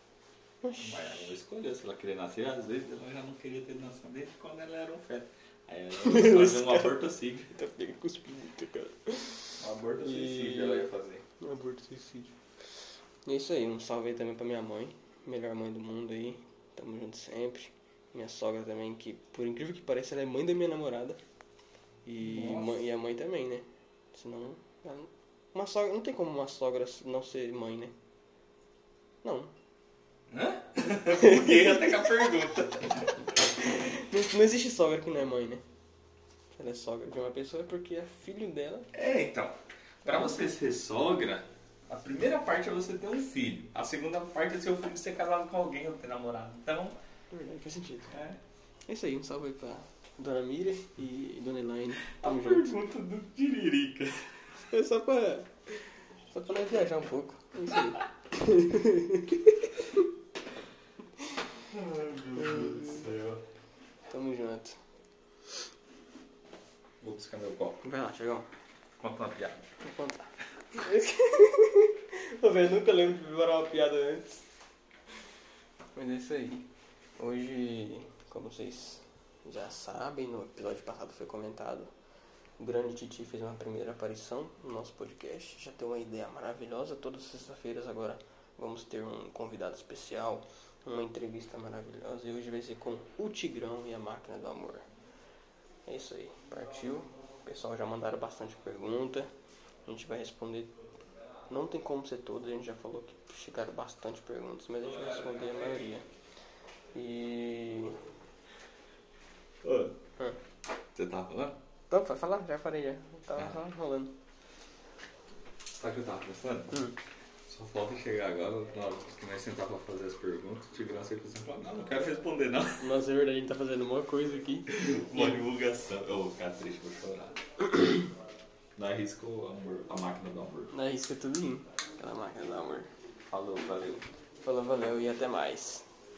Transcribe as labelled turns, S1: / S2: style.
S1: Oxi.
S2: Mas ela escolheu se ela queria nascer. Às vezes ela já não queria ter nascido desde quando ela era um feto. Aí ela ia fazer um aborto assim.
S1: Tá pegando cuspido, cara.
S2: Um aborto
S1: suicídio ela ia Um aborto suicídio. E é isso aí, um salve aí também pra minha mãe, melhor mãe do mundo aí, tamo junto sempre. Minha sogra também, que por incrível que pareça, ela é mãe da minha namorada. E,
S3: Nossa.
S1: mãe- e a mãe também, né? Senão. ela não- Uma sogra. Não tem como uma sogra não ser mãe, né? Não.
S2: Hã? Buguei até com a pergunta.
S1: Não, não existe sogra que não é mãe, né? Se ela é sogra de uma pessoa é porque é filho dela.
S2: É, então. Pra você ser sogra, a primeira parte é você ter um filho. A segunda parte é seu filho ser casado com alguém ou ter namorado. Então,
S1: Na verdade, faz sentido.
S2: é.
S1: É isso aí, um salve aí pra Dona Miriam e Dona Elaine.
S2: A
S1: Tamo junto.
S2: pergunta do Tiririca.
S1: É só pra. Só pra nós viajar um pouco. É isso aí.
S2: Ai, meu Deus do céu.
S1: Tamo junto.
S2: Vou buscar meu copo.
S1: Vai lá, Tiagão.
S2: Conta uma piada.
S1: Vou contar. velho, nunca lembro de preparar uma piada antes. Mas é isso aí. Hoje, como vocês já sabem, no episódio passado foi comentado, o grande Titi fez uma primeira aparição no nosso podcast. Já tem uma ideia maravilhosa. Todas as sextas-feiras agora vamos ter um convidado especial, uma entrevista maravilhosa. E hoje vai ser com o Tigrão e a Máquina do Amor. É isso aí, partiu. O pessoal já mandaram bastante pergunta. A gente vai responder. Não tem como ser todas, a gente já falou que chegaram bastante perguntas, mas a gente vai responder a maioria. E. Ah.
S2: Você tava falando?
S1: Então, pode falar? Já falei já. Eu Tava só rolando.
S2: Sabe o que eu tava pensando? Só falta chegar agora, na hora que nós sentar pra fazer as perguntas, o Tigrão sempre fala, não, não quero responder não.
S1: Mas na verdade a gente tá fazendo uma coisa aqui.
S2: Uma divulgação. Ô, oh, cara triste, vou chorar. Não arrisca o amor, a máquina do amor.
S1: Na risca é tudo em. Aquela máquina do amor.
S2: Falou, valeu.
S1: Falou, valeu e até mais.